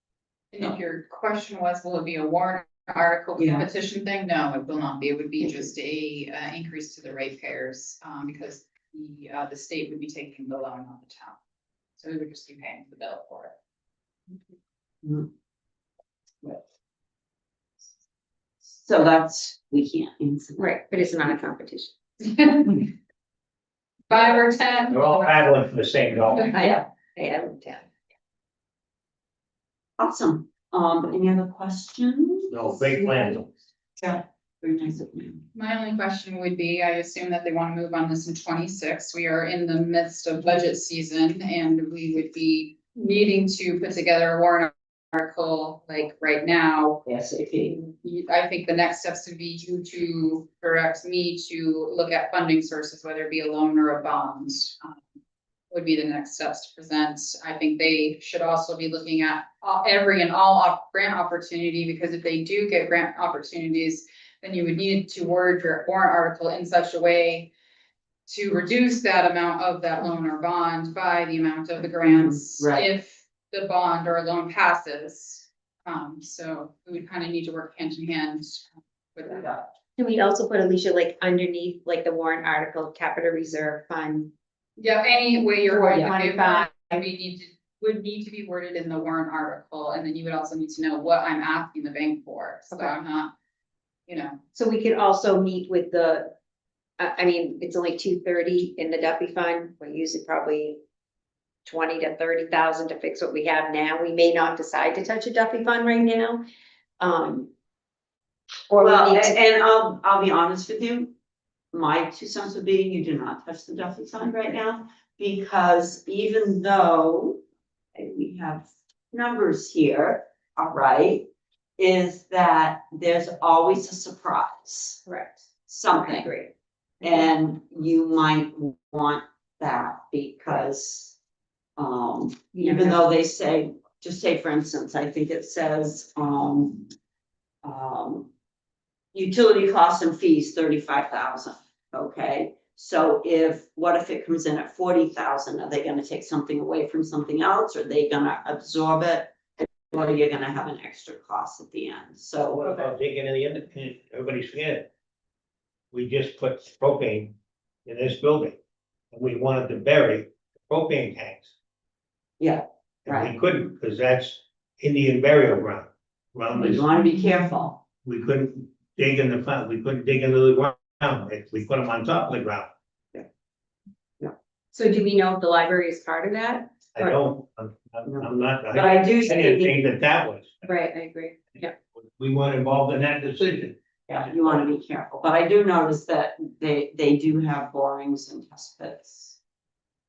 And if your question was, will it be a warrant article for the Yeah. petition thing? No, it will not be. It would be just a uh increase to the ratepayers. Um, because the uh, the state would be taking the loan on the town. So we would just be paying the bill for it. So that's, we can't answer. that. Right, but it's not a competition. Five or ten? They're all paddling for the same dollar. I, I looked at. Awesome. Um, any other questions? No, big plans. Very nice of you. My only question would be, I assume that they want to move on this in twenty-six. We are in the midst of budget season and we would be needing to put together a warrant article like right now Yes, okay. you- I think the next steps would be you to direct me to look at funding sources, whether it be a loan or a bond. um, Would be the next steps to present. I think they should also be looking at all- every and all op- grant opportunity, because if they do get grant opportunities, then you would need to word your warrant article in such a way to reduce that amount of that loan or bond by the amount of the grants. Right. If the bond or loan passes. Um, so we would kind of need to work hand in hand with that. Can we also put Alicia like underneath, like the warrant article, capital reserve fund? Yeah, any way you're going to do that, 25. we need to, would need to be worded in the warrant article, and then you would also need to know what I'm asking the bank for, so Okay. I'm not. You know, So we could also meet with the, I, I mean, it's only two thirty in the Duffy Fund, we use it probably twenty to thirty thousand to fix what we have now, we may not decide to touch a Duffy Fund right now. Um. Or Well, we need a- to, and I'll, I'll be honest with you. My two cents would be you do not touch the Duffy sign right now, because even though and we have numbers here, all right, is that there's always a surprise, correct, I something. agree. And you might want that because, um, You even know, though they say, just say for instance, I think it says, um, um, utility costs and fees thirty-five thousand, okay? So if, what if it comes in at forty thousand? Are they gonna take something away from something else? Are they gonna absorb it? Or you're gonna have an extra cost at the end, so. What about digging in the end, and everybody's scared? We just put propane in this building, and we wanted to bury propane tanks. Yeah, And we right. couldn't, because that's Indian burial ground. Around You this, wanna be careful. we couldn't dig in the front, we couldn't dig into the ground, If we put them on top of the ground. So do we know if the library is part of that? I don't, I'm, I'm I'm not, But I I do didn't see, think that that was, Right, I agree. we weren't involved in that decision. yeah, you wanna be careful, but I do notice that they, they do have borings and test pits.